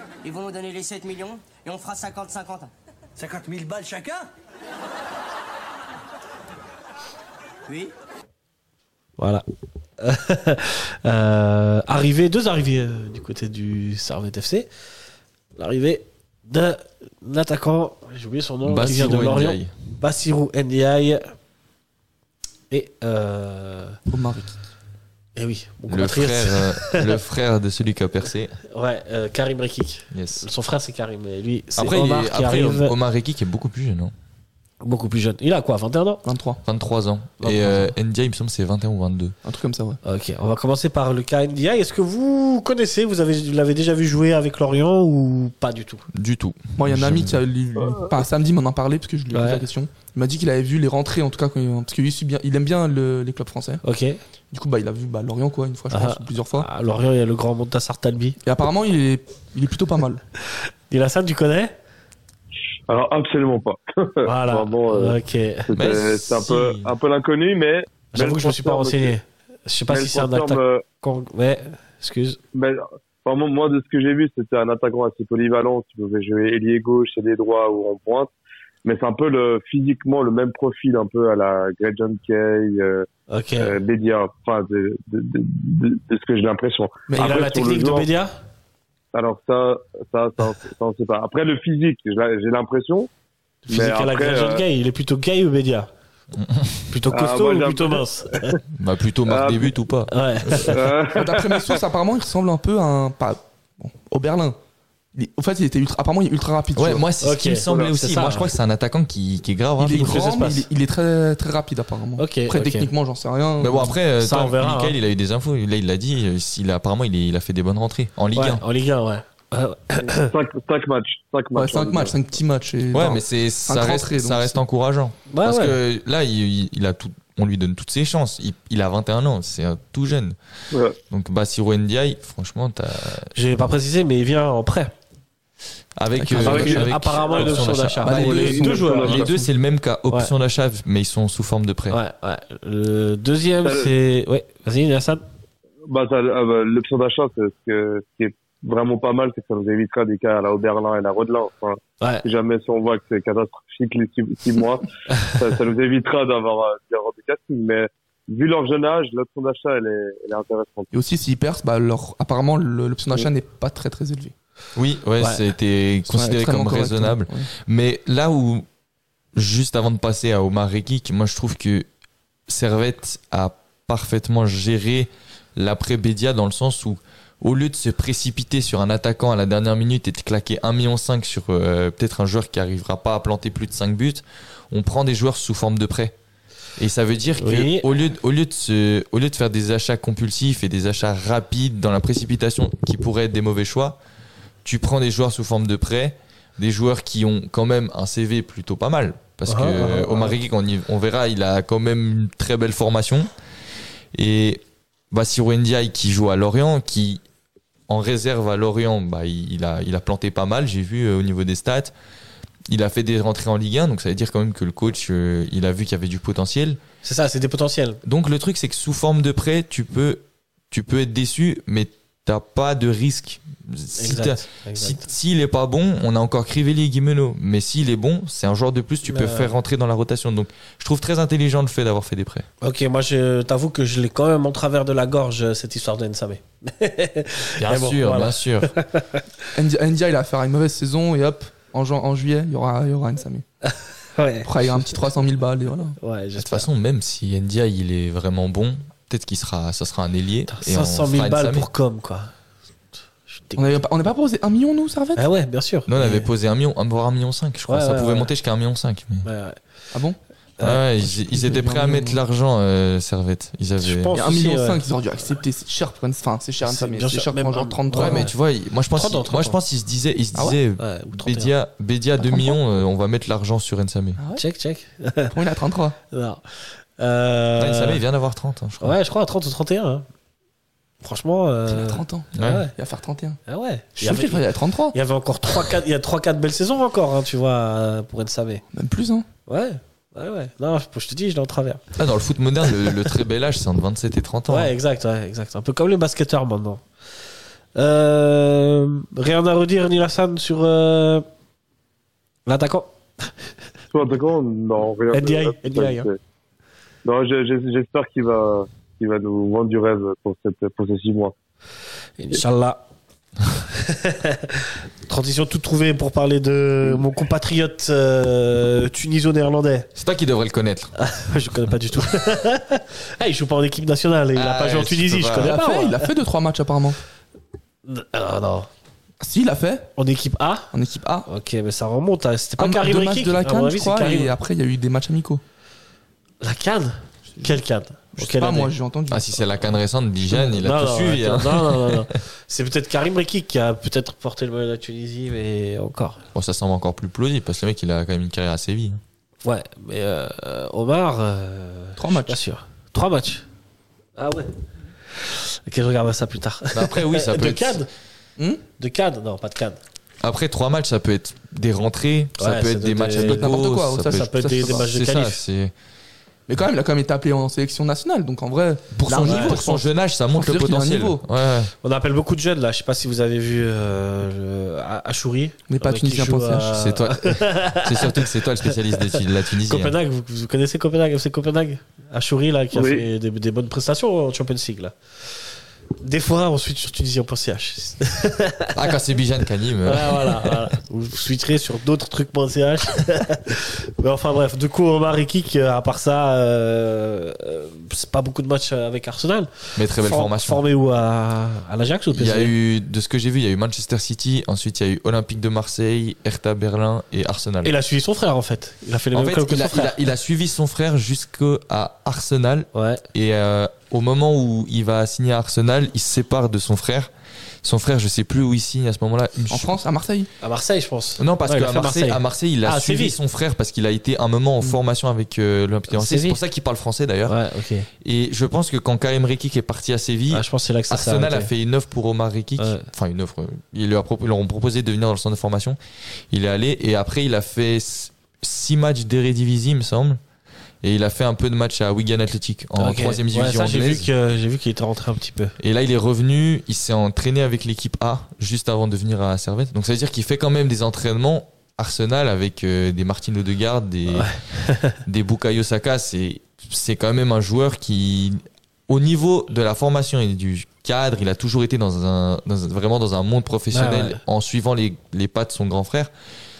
Ils vont nous donner les 7 millions et on fera 50-50. 50 000 balles chacun Oui Voilà. Euh, arrivée, deux arrivées euh, du côté du Servette FC. L'arrivée d'un attaquant, j'ai oublié son nom, qui vient de Bassirou Lorient. Ndiaye. Bassirou Ndiaye. Et, euh, et oui, mon Le compatriote, frère, euh, le frère de celui qui a percé. ouais, euh, Karim Rekik. Yes. Son frère, c'est Karim. Et lui, c'est Après, il Omar est- qui après, arrive Omar Reki qui est beaucoup plus jeune, hein. non beaucoup plus jeune. Il a quoi, 21 ans 23, 23 ans. 23 Et euh, Ndiaye, il me semble, c'est 21 ou 22. un truc comme ça, ouais. Ok, on va commencer par le cas NDI. Est-ce que vous connaissez, vous avez, vous l'avez déjà vu jouer avec Lorient ou pas du tout Du tout. Moi, il y a un ami Jamais. qui a lu, enfin, samedi m'en a parlé parce que je lui ai posé Ouais. la question. Il m'a dit qu'il avait vu les rentrées en tout cas, quand- parce qu'il suit bien, il aime bien le- les clubs français. Ok. Du coup, bah, il a vu bah, Lorient quoi, une fois, je Ah. pense, ou plusieurs fois. À Lorient, il y a le grand Montassar Talbi. Et apparemment, il est, il est plutôt pas mal. Il a ça, tu connais Alors absolument pas. Voilà. Ah, Vraiment, euh, ok. C'était- Mais C'est un si. peu, un peu l'inconnu, mais. J'avoue que je me suis pas renseigné. Je sais pas si c'est un attaquant. euh. Ouais, excuse. Ben, enfin, moi- moi, de ce que j'ai vu, c'était un attaquant assez polyvalent. Tu pouvais jouer ailier gauche, ailier droit ou en pointe. Mais c'est un peu le, physiquement le même profil, un peu à la Greg John Kay, euh, Ok. euh, Bedia, enfin, de, de, de, de- de ce que j'ai l'impression. Mais il a la après, sur le technique de genre- média Alors ça, ça, ça, ça, on sait pas. Après, le physique, je la- j'ai l'impression. Physique à la après, Grande euh, Gay, il est plutôt gay ou média Plutôt Ah, costaud moi, ou j'ai un plutôt peu- mince Bah, plutôt marque Ah, des buts ou pas. Ouais. euh, Enfin, Bah, D'après mes sources, apparemment, il ressemble un peu à un, pas, bon, au Berlin. Il est- Au fait, il était ultra, apparemment, il est ultra rapide. Ouais, tu vois. moi, c'est Ok. ce qui me semblait Voilà, c'est aussi. ça. Moi, je crois que c'est un attaquant qui, qui est grave hein, il est rapide. il fait grand, ses mais espaces. il est, il est très, très rapide, apparemment. Ok, Après, ok. techniquement, j'en sais rien. Mais bon, après, euh, Ça, on tant, verra, Michael, hein. il a eu des infos. Là, il l'a dit. euh, s'il a- apparemment, il, est- il a fait des bonnes rentrées en Ligue Ouais, 1. En Ligue 1, ouais. Ouais, ouais. cinq, cinq matchs, cinq ouais, matchs. hein. 5 matchs, 5 petits matchs. et Ouais, voilà. mais c'est ça cran reste, près, donc ça reste c'est- encourageant. Bah Parce ouais. que là, il, il a tout, on lui donne toutes ses chances. Il, il a 21 ans, c'est un tout jeune. Ouais. Donc Bassirou Ndiaye, franchement, t'as J'ai pas précisé, mais il vient en prêt. avec, Avec- apparemment, une option d'achat. Bah, Bah, les, les les deux deux, joueurs. Les c'est le même cas, option d'achat, mais ils sont sous forme de prêt. Ouais, ouais. Le deuxième, Euh, c'est. Ouais, vas-y, Nassan. Bah, ça, ah bah, l'option d'achat, c'est ce, que, ce qui est vraiment pas mal, c'est que ça nous évitera des cas à la Oberlin et la Rodelin. Enfin, Ouais. si jamais si on voit que c'est catastrophique les six, six mois, ça, ça nous évitera d'avoir euh, des erreurs de casting. Mais vu leur jeune âge, l'option d'achat, elle est, elle est intéressante. Et aussi, s'ils percent, bah, leur, apparemment, le- l'option d'achat Mm. n'est pas très, très élevée. Oui, ouais, Ouais. c'était C'est considéré extrêmement comme correct, raisonnable. ouais. Mais là où, juste avant de passer à Omar Rekik, moi je trouve que Servette a parfaitement géré l'après-Bédia dans le sens où, au lieu de se précipiter sur un attaquant à la dernière minute et de claquer 1,5 million sur euh, peut-être un joueur qui arrivera pas à planter plus de 5 buts, on prend des joueurs sous forme de prêt. Et ça veut dire Oui. que au lieu, de, au, lieu de se, au lieu de faire des achats compulsifs et des achats rapides dans la précipitation qui pourraient être des mauvais choix, tu prends des joueurs sous forme de prêt, des joueurs qui ont quand même un CV plutôt pas mal. Parce Ah, que ah, euh, ah, Omar Rekik, on, y- on verra, il a quand même une très belle formation. Et Bassirou Ndiaye qui joue à Lorient, qui en réserve à Lorient, bah, il, il a, il a planté pas mal, j'ai vu euh, au niveau des stats. Il a fait des rentrées en Ligue 1, donc ça veut dire quand même que le coach, euh, il a vu qu'il y avait du potentiel. C'est ça, c'est des potentiels. Donc le truc, c'est que sous forme de prêt, tu peux, tu peux être déçu, mais t'as pas de risque. Si t'as- Exact. si- exact. S'il est pas bon, on a encore Crivelli et Guimeno. Mais s'il est bon, c'est un joueur de plus, tu peux Euh. faire rentrer dans la rotation. Donc je trouve très intelligent le fait d'avoir fait des prêts. Ok, moi, je t'avoue que je l'ai quand même en travers de la gorge, euh, cette histoire de Nsamé. Bien Mais bon, sûr, voilà. bien sûr. Ndi- Ndiaye, il a faire une mauvaise saison et hop, en, juin- en juillet, il y aura, il y aura Nsame. Ouais. Après, il y aura un petit 300 000 balles et voilà. Ouais, De toute j'espère. façon, même si Ndia il est vraiment bon, peut-être qu'il sera, ça sera un ailier. et on 500 000 fera balles Nsamé. pour com, quoi. Je suis On dégoûté. n'est pas, on avait pas posé un million, nous, Servette Ah ouais, bien sûr. Nous, on Mais- avait posé un million, un- voire un million cinq, je crois. Ouais, ça ouais, pouvait ouais. monter jusqu'à un million cinq. mais- Ouais, ouais. Ah bon Ouais. Ah ouais, ils, ils étaient prêts à mettre l'argent, euh, Servette. Ils avaient. Je pense Il y a 1,5 aussi, million, ouais. cinq, ils auraient dû accepter. C'est cher pour Nsame. Enfin, c'est cher, C'est Nsame. bien C'est cher, cher pour un même genre un- 33. Ouais, mais ouais. tu vois, ils- moi je pense, 30 ans, qu'ils- moi je 30 pense qu'ils se disaient, ils se Ah ouais disaient, Ouais, Ah, ou 31. Bédia, Bédia 2 30 ans. millions, euh, on va mettre l'argent sur Nsamé. Check, check. Pour une à 33. Non. Euh, Ah, Nsamé, il vient d'avoir 30, hein, je crois. Ouais, je crois à 30 ou 31. hein. Franchement. euh, Il a 30 ans. Ah ouais. Il va faire 31. Ah ouais. Il Je suis y choqué, avait, je crois qu'il a 33. il y avait encore 3-4 il y a 3 4 belles saisons encore hein, tu vois euh, pour Nsamé. Même plus, hein. Ouais. Ouais ouais. Non, je je te dis, je l'ai en travers. Ah, dans le foot moderne, le, le très bel âge, c'est entre 27 et 30 ans. hein. Ouais, exact, ouais, exact. Un peu comme les basketteurs maintenant. Euh, rien à redire, Nilassan, sur euh, l'attaquant. Toi, attaquant, non, rien. NDI, Ça, NDI, hein. c'est- Non, j'ai- j'ai- j'espère qu'il va, qu'il va nous vendre du rêve pour, cette, pour ces six mois. Inch'Allah. Transition toute trouvée pour parler de mon compatriote euh, tuniso-néerlandais. C'est toi qui devrais le connaître. Ah. Je connais pas du tout. ah, il joue pas en équipe nationale et il a Ah, pas joué en ouais, Tunisie, je c'est pas Il connais a pas. fait, moi. il a fait deux trois matchs apparemment. Ah, non. Si, il a fait En équipe A en équipe A. Ok, mais ça remonte. hein. C'était pas un ma- Karim deux matchs Rekik, de à la mon Cannes, avis, je c'est crois, Karim. et après il y a eu des matchs amicaux. La Cannes Quelle Cannes Je En sais quelle pas, année moi j'ai entendu. Ah, si c'est la canne récente, Dijan, il a tout suivi. attends, hein. non, non, non, non. C'est peut-être Karim Rekik qui a peut-être porté le maillot de la Tunisie, mais encore. Bon, ça semble encore plus plausible parce que le mec, il a quand même une carrière à Séville. hein. Ouais, mais euh, Omar. euh, je Trois suis matchs. Pas sûr. Trois matchs. Ah ouais. Ok, je regarde ça plus tard. Mais Bah, après, oui, ça peut de être. Cannes Hmm De Cannes Non, pas de Cannes. Après, trois matchs, ça peut être des rentrées, Ouais, ça peut ça être doit des être- matchs ça doit être amicaux, n'importe quoi, ça, Ça, peut- peut être ça, des, ça des va. matchs de Ah, C'est ça, qualif. c'est. Mais quand même, il a quand même été appelé en sélection nationale, donc en vrai, Pour Là, son, ouais, niveau, pour pour son- son jeune âge, ça montre pour le dire qu'il a un potentiel. niveau. Ouais, ouais. On appelle beaucoup de jeunes là. Je sais pas si vous avez vu euh, le- A- Achouri. Mais pas avec qui tunisien joue pour CH. à- C'est toi. c'est surtout que c'est toi le spécialiste des Tun- de la Tunisie. hein. Copenhague, vous, vous connaissez Copenhague, FC Copenhague Achouri, là, qui a Oui. fait des, des bonnes prestations en Champions League, là. Des fois, on suit sur tunisien.ch. Ah, quand c'est Bijan Kanim. euh, voilà, Ah, voilà, voilà. Vous suiterez sur d'autres trucs.ch. Mais enfin, bref, du coup, Omar et Kik, à part ça, euh, euh, c'est pas beaucoup de matchs euh, avec Arsenal. Mais très belle For- formation. Formé où à, à l'Ajax ou au Il y a PSV? eu, de ce que j'ai vu, il y a eu Manchester City, ensuite il y a eu Olympique de Marseille, Hertha Berlin et Arsenal. Et il a suivi son frère, en fait. Il a fait les en mêmes fait, clubs que il son a, il a- frère. il a suivi son frère jusqu'à Arsenal Ouais. et euh, au moment où il va signer à Arsenal, il se sépare de son frère. Son frère, je sais plus où il signe à ce moment-là. Il me en semble- France, à Marseille. À Marseille, je pense. Non, parce Ouais, il a qu'à fait Marseille, à Marseille, il a Ah, suivi Séville. Mm. son frère parce qu'il a été un moment en formation avec euh, l'Olympique de Marseille. C'est Séville. pour ça qu'il parle français d'ailleurs. Ouais, ok. Et je pense que quand Karim Rekik est parti à Séville, Ah, je pense que c'est là que ça s'est Arsenal a arrêté. fait une offre pour Omar Rekik. Ouais. Enfin, une offre. euh, Ils lui, a propo- ils leur ont proposé de venir dans le centre de formation. Il est allé et après, il a fait s- six matchs d'Eredivisie, il me semble. Et il a fait un peu de match à Wigan Athletic en Ok. troisième Ouais, division ça, j'ai anglaise. vu que j'ai vu qu'il était rentré un petit peu. Et là, il est revenu. Il s'est entraîné avec l'équipe A juste avant de venir à Servette. Donc, ça veut dire qu'il fait quand même des entraînements Arsenal avec euh, des Martin Odegaard, des, des Bukayo Saka. C'est, c'est quand même un joueur qui, au niveau de la formation et du cadre, il a toujours été dans un, dans un- vraiment dans un monde professionnel Ouais, ouais. en suivant les, les pas de son grand frère.